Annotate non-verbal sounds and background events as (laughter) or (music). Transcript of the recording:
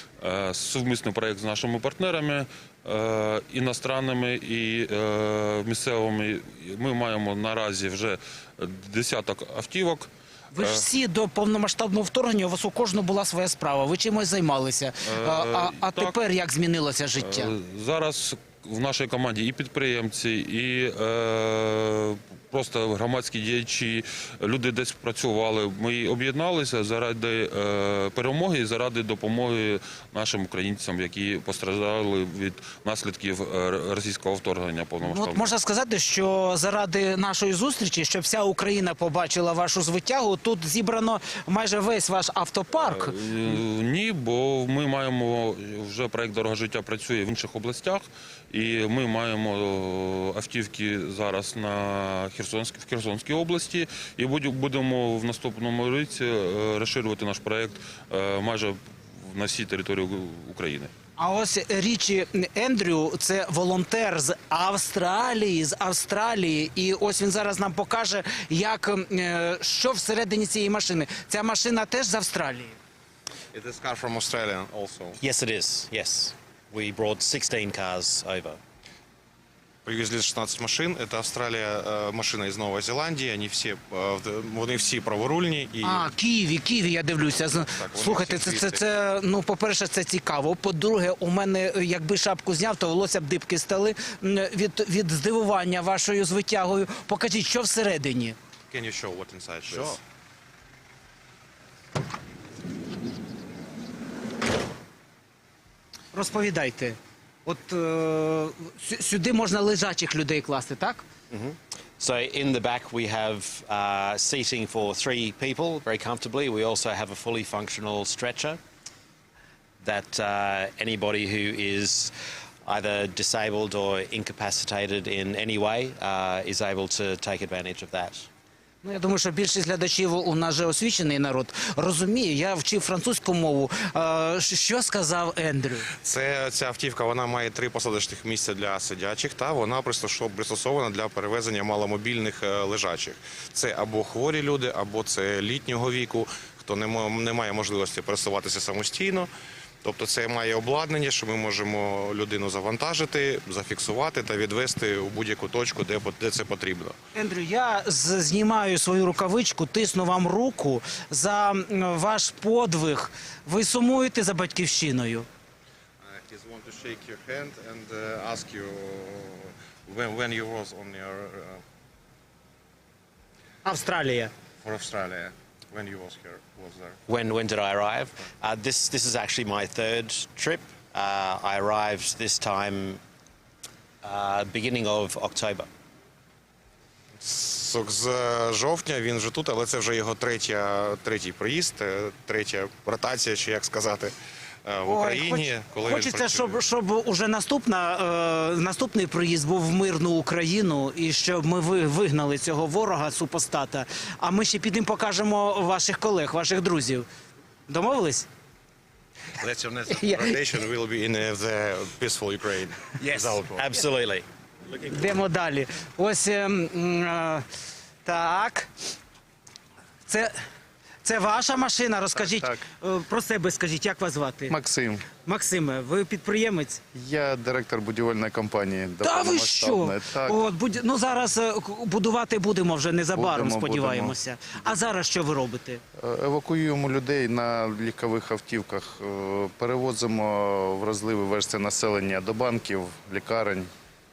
е, сумісний проєкт з нашими партнерами. Е, Іностранними і е, місцевими ми маємо наразі вже десяток автівок. Ви ж всі до повномасштабного вторгнення у вас у кожного була своя справа. Ви чимось займалися. А, а, так. тепер як змінилося життя? Е, Зараз в нашій команді і підприємці, і е, просто громадські діячі, люди десь працювали. Ми об'єдналися заради е, перемоги і заради допомоги нашим українцям, які постраждали від наслідків е, російського вторгнення Ну, повномасштабного. от можна сказати, що заради нашої зустрічі, щоб вся Україна побачила вашу звитягу, тут зібрано майже весь ваш автопарк. Е, Ні, бо ми маємо вже проект Дорога життя працює в інших областях, і ми маємо автівки зараз на Херсонській в Херсонській області. І будемо в наступному році е, розширювати наш проект е, майже на всій території України. А ось річі Ендрю, це волонтер з Австралії, з Австралії. І ось він зараз нам покаже, як е, що всередині цієї машини. Ця машина теж з Австралії. It is car from Australia also. Yes, it is. Yes. We brought 16 cars over. Привезли 16 машин. Это Австралия, э, машина из Новой Зеландии. Они всі, э, вони всі праворульні. І... А, Києві, Києві, я дивлюся. Так, Слухайте, це, це, це, ну, по-перше, це цікаво. По-друге, у мене, якби шапку зняв, то волосся б дибки стали від, від здивування вашою звитягою. Покажіть, що всередині? Can you show what inside, please? Sure. Розповідайте. От сюди можна лежачих людей класти, так? Mm-hmm. So in the back we have uh, seating for three people very comfortably. We also have a fully functional stretcher that uh, anybody who is either disabled or incapacitated in any way uh, is able to take advantage of that. Ну, я думаю, що більшість глядачів у нас же освічений народ розуміє. Я вчив французьку мову. Е, що сказав Ендрю? Це ця автівка вона має три посадочних місця для сидячих, та вона пристосована для перевезення маломобільних е, лежачих. Це або хворі люди, або це літнього віку, хто не, має можливості пересуватися самостійно. Тобто це має обладнання, що ми можемо людину завантажити, зафіксувати та відвести у будь-яку точку, де, де це потрібно. Ендрю, я знімаю свою рукавичку, тисну вам руку за ваш подвиг. Ви сумуєте за батьківщиною? Uh, your uh, Австралія. for Australia, when you was here, was there. When, when did I arrive? Uh, this, this is actually my third trip. Uh, I arrived this time uh, beginning of October. З, з жовтня він вже тут, але це вже його третя, третій приїзд, е, третя ротація, чи як сказати, е, в Україні. коли хочеться, щоб, щоб уже наступна, е, наступний приїзд був в мирну Україну і щоб ми вигнали цього ворога супостата. А ми ще підемо покажемо ваших колег, ваших друзів. Домовились? Your (laughs) Yeah. rotation will be in uh, the peaceful Ukraine. Yes. Absolutely. Йдемо далі. Ось ем, е, так. Це, це ваша машина. Розкажіть Так, е, про себе, скажіть, як вас звати? Максим, Максиме, ви підприємець? я директор будівельної компанії. Та ви що? повномасштабної. Так, От, будь... Ну зараз е, к- будувати будемо вже незабаром, Будемо, сподіваємося. А зараз що ви робите? Е, евакуюємо людей на лікових автівках, е, перевозимо вразливі верстви населення до банків, лікарень.